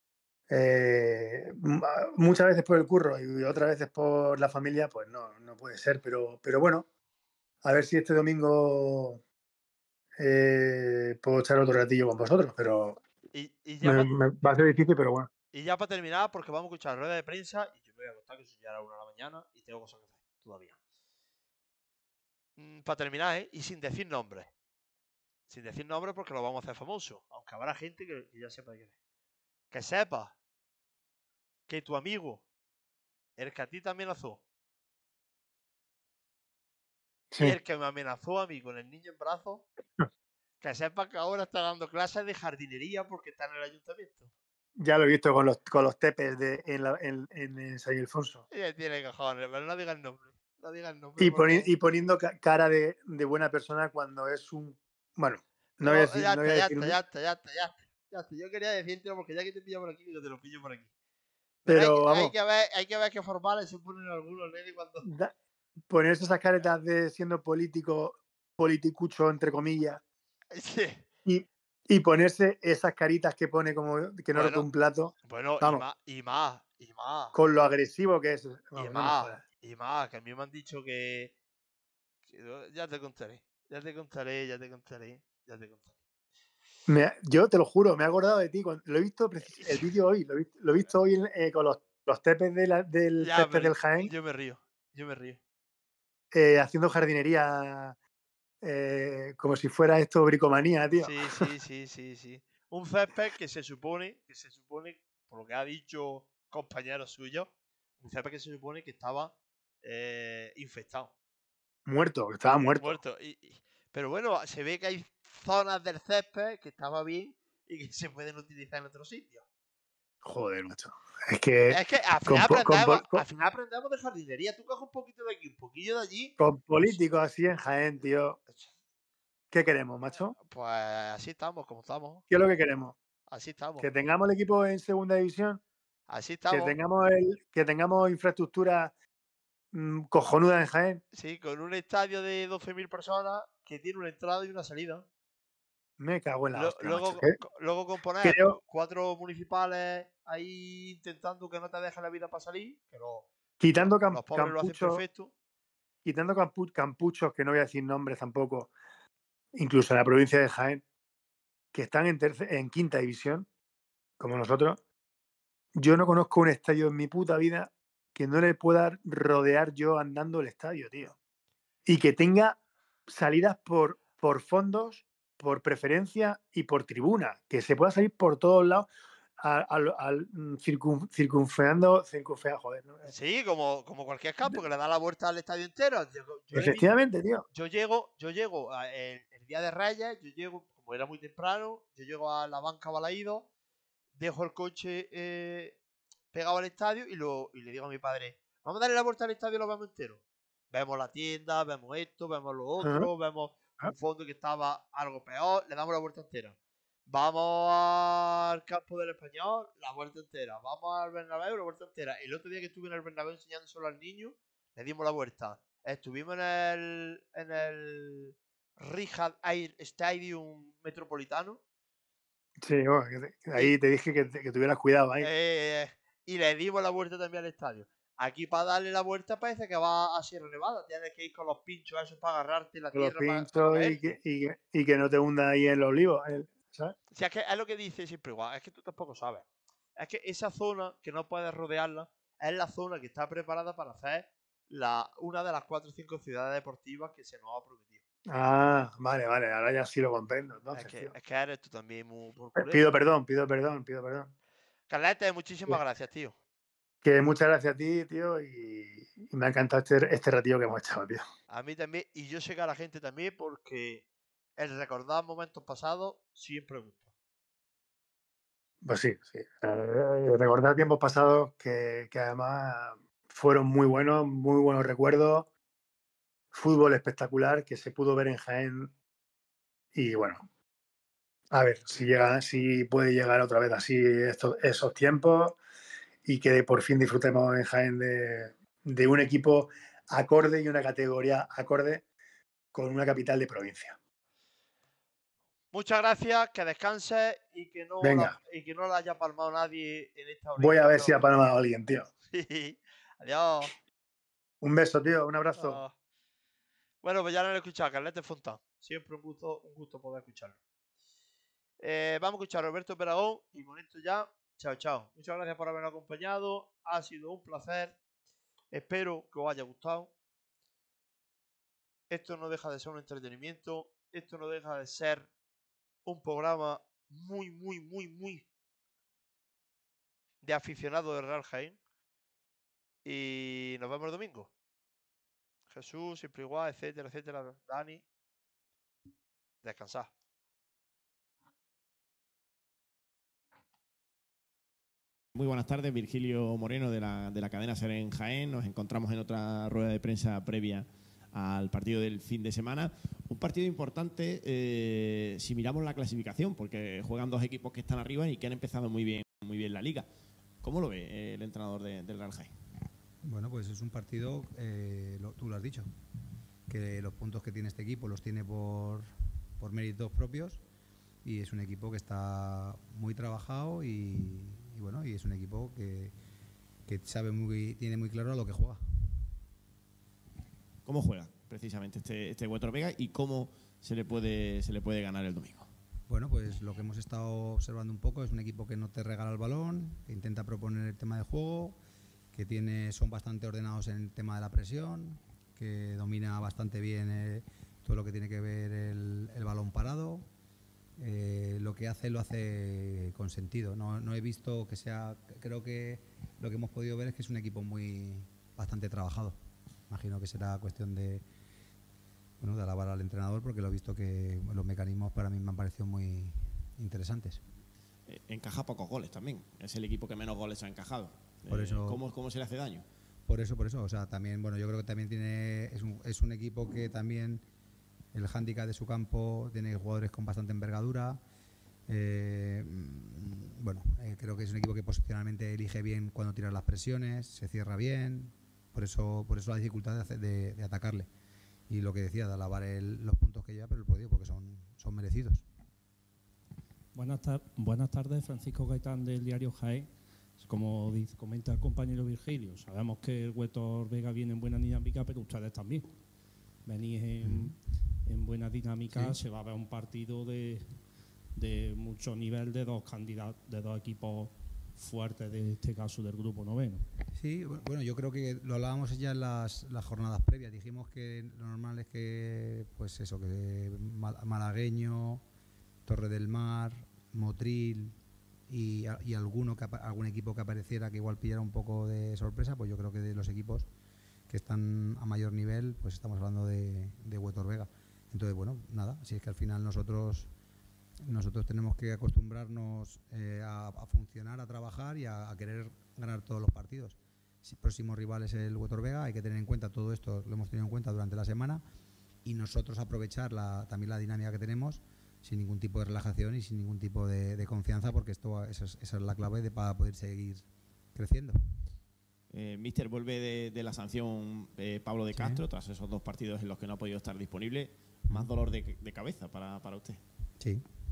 eh, m- a- muchas veces por el curro y otras veces por la familia, pues no, no puede ser. Pero, pero bueno, a ver si este domingo eh, puedo echar otro ratillo con vosotros, pero Y, y ya me- pa- me- va a ser difícil, pero bueno. y ya para terminar, porque vamos a escuchar la rueda de prensa y yo me voy a acostar que son ya las una de la mañana y tengo cosas que hacer todavía. para terminar, ¿eh? Y sin decir nombres. Sin decir nombres porque lo vamos a hacer famoso. Aunque habrá gente que, que ya sepa de quién es. Que sepa que tu amigo, el que a ti te amenazó, Sí. y el que me amenazó a mí con el niño en brazos, que sepa que ahora está dando clases de jardinería porque está en el ayuntamiento. Ya lo he visto con los, con los tepes de, en, la- en, en, San Ildefonso. Ella tiene cojones, pero no diga el nombre. No diga el nombre. Y, poni- poniendo ca- cara de, de buena persona cuando es un. Bueno, no voy a decir. ya no voy a está, ya decir está, ya está, ya está, ya está, ya está. Yo quería decírtelo porque ya que te pillo por aquí, yo te lo pillo por aquí. Pero hay, hay vamos. que ver, hay que ver qué formales se ponen algunos, Nelly, cuando. da- ponerse esas caretas de siendo político, politicucho, entre comillas, Sí. y, y ponerse esas caritas que pone como que no Bueno, un plato, Bueno, y Vamos. más, y más, y más. con lo agresivo que es. Y Vamos, más, y más, que a mí me han dicho que, Ya te contaré, ya te contaré, ya te contaré, ya te contaré. Me yo te lo juro, me he acordado de ti. cuando- lo he visto precis- el vídeo hoy, lo he visto, lo he visto hoy eh, con los, los tepes de la- del Ya, pero del Jaén, yo me río, yo me río. eh, haciendo jardinería eh, como si fuera esto bricomanía, tío. Sí, sí, sí, sí, sí. Un césped que se supone, que se supone, por lo que ha dicho compañeros suyos, un césped que se supone que estaba eh, infectado. Muerto, que estaba muerto. muerto. Y, y- pero bueno, se ve que hay zonas del césped que estaba bien y que se pueden utilizar en otros sitios. Joder, macho. Es que Es que al final, con al final aprendemos de jardinería. Tú coges un poquito de aquí, un poquillo de allí. con políticos así en Jaén, tío. ¿Qué queremos, macho? Pues así estamos, como estamos. ¿Qué es lo que queremos? Así estamos. Que tengamos el equipo en segunda división, Así que estamos. tengamos el, que tengamos infraestructura cojonuda en Jaén. Sí, con un estadio de 12.000 personas que tiene una entrada y una salida. Me cago en la Lo- hostia, luego, macho. Co- luego componer creo- cuatro municipales ahí intentando que no te dejen la vida para salir, pero Quitando cam- los pobres lo hacen campuchos, perfecto. quitando campu- campuchos, que no voy a decir nombres tampoco, incluso en la provincia de Jaén, que están en, en quinta división, como nosotros, yo no conozco un estadio en mi puta vida que no le pueda rodear yo andando el estadio, tío. Y que tenga salidas por, por fondos, por preferencia y por tribuna, que se pueda salir por todos lados al, al- al, mm, circun- circunfeando, circunfea, joder, ¿no? Sí, como, como cualquier campo que le da la vuelta al estadio entero. Yo, yo he visto- Efectivamente, tío. yo llego, yo llego a- el, el día de Reyes, yo llego, como era muy temprano, yo llego a la banca Balaído, dejo el coche eh, pegado al estadio y, lo, y le digo a mi padre, vamos a darle la vuelta al estadio y lo vemos entero. Vemos la tienda, vemos esto, vemos lo otro, vemos un fondo que estaba algo peor, le damos la vuelta entera. Vamos al campo del español, la vuelta entera. Vamos al Bernabéu, la vuelta entera. El otro día que estuve en el Bernabéu enseñando solo al niño, le dimos la vuelta. Estuvimos en el, en el Rihad Air Stadium Metropolitano Sí, bueno, que ahí te dije que, que tuvieras cuidado ahí. eh, y le dimos la vuelta también al estadio. Aquí para darle la vuelta parece que va a Sierra Nevada. Tienes que ir con los pinchos esos para agarrarte la los tierra. para- pinchos para y que, y, que, y que no te hunda ahí en los olivos, ¿sabes? O sea, es que es lo que dice siempre igual, es que tú tampoco sabes. Es que esa zona que no puedes rodearla es la zona que está preparada para hacer la, una de las cuatro o cinco ciudades deportivas que se nos ha prometido. Ah, vale, vale, ahora ya sí lo comprendo. Es que, es que eres tú también muy Eh. Pido perdón, pido perdón, pido perdón. Carlete, muchísimas Sí. gracias, tío. Que muchas gracias a ti, tío, y, y me ha encantado este, este ratillo que hemos echado, tío. A mí también, y yo sé que a la gente también, porque el recordar momentos pasados siempre gusta. Pues sí, sí. Eh, recordar tiempos pasados que, que además fueron muy buenos, muy buenos recuerdos. Fútbol espectacular que se pudo ver en Jaén. Y bueno, a ver si llega, si puede llegar otra vez así estos, esos tiempos y que por fin disfrutemos en Jaén de, de un equipo acorde y una categoría acorde con una capital de provincia. Muchas gracias, que descanses y que no, la, y que no la haya palmado nadie en esta Voy a ver si ha palmado alguien, tío. Adiós. Un beso, tío, un abrazo. Bueno, pues ya no lo he escuchado, Carlete Fontán. Siempre un gusto, un gusto poder escucharlo. Eh, vamos a escuchar a Roberto Peragón y con esto ya, chao, chao. Muchas gracias por habernos acompañado. Ha sido un placer. Espero que os haya gustado. Esto no deja de ser un entretenimiento. Esto no deja de ser un programa muy, muy, muy, muy de aficionado de Real Jaén. Y nos vemos el domingo. Jesús, siempre igual, etcétera, etcétera. Dani. Descansad. Muy buenas tardes, Virgilio Moreno de la, de la cadena Ser en Jaén. Nos encontramos en otra rueda de prensa previa al partido del fin de semana. Un partido importante eh, si miramos la clasificación, porque juegan dos equipos que están arriba y que han empezado muy bien, muy bien la liga. ¿Cómo lo ve eh, el entrenador de- del Real Jaén? Bueno, pues es un partido, eh, tú lo has dicho, que los puntos que tiene este equipo los tiene por, por méritos propios y es un equipo que está muy trabajado y, y bueno, y es un equipo que, que sabe muy, tiene muy claro a lo que juega. ¿Cómo juega precisamente este, este Huetor Vega y cómo se le, puede, se le puede ganar el domingo? Bueno, pues lo que hemos estado observando un poco es un equipo que no te regala el balón, que intenta proponer el tema de juego, que tiene, son bastante ordenados en el tema de la presión, que domina bastante bien eh, todo lo que tiene que ver el, el balón parado. Eh, lo que hace lo hace con sentido. No, no he visto que sea, creo que lo que hemos podido ver es que es un equipo muy bastante trabajado. Imagino que será cuestión de bueno, de alabar al entrenador porque lo he visto que los mecanismos para mí me han parecido muy interesantes. Eh, encaja pocos goles también. Es el equipo que menos goles ha encajado. Por Eh, eso- ¿cómo, ¿Cómo se le hace daño? Por eso, por eso. O sea, también, bueno, yo creo que también tiene. Es un, es un equipo que también. El hándicap de su campo tiene jugadores con bastante envergadura. Eh, mm, bueno, eh, creo que es un equipo que posicionalmente elige bien cuando tira las presiones, se cierra bien. Por eso, por eso la dificultad de, hacer- de- de atacarle. Y lo que decía, de alabar el- los puntos que lleva, pero el podio, porque son, son merecidos. Buenas, tar- buenas tardes, Francisco Gaitán del diario Jaén. Como dice- comenta el compañero Virgilio, sabemos que el Huetor Vega viene en buena dinámica, pero ustedes también. Venís en, en buena dinámica, Sí. se va a ver un partido de, de mucho nivel de dos candidatos, de dos equipos fuertes, de este caso del grupo noveno. Sí, bu- bueno, yo creo que lo hablábamos ya en las, las jornadas previas. Dijimos que lo normal es que, pues eso, que Mal- Malagueño, Torre del Mar, Motril y, alguno que, algún equipo que apareciera que igual pillara un poco de sorpresa, pues yo creo que de los equipos que están a mayor nivel, pues estamos hablando de, de Huetor Vega. Entonces, bueno, nada, si es que al final nosotros nosotros tenemos que acostumbrarnos eh, a, a funcionar, a trabajar y a, a querer ganar todos los partidos. Si el próximo rival es el Huetor Vega, hay que tener en cuenta todo esto, lo hemos tenido en cuenta durante la semana y nosotros aprovechar la, también la dinámica que tenemos sin ningún tipo de relajación y sin ningún tipo de, de confianza, porque esto esa es, esa es la clave de, para poder seguir creciendo. Eh, Mister vuelve de, de la sanción eh, Pablo de Sí. Castro tras esos dos partidos en los que no ha podido estar disponible. Más dolor de, de cabeza para, para usted. Sí,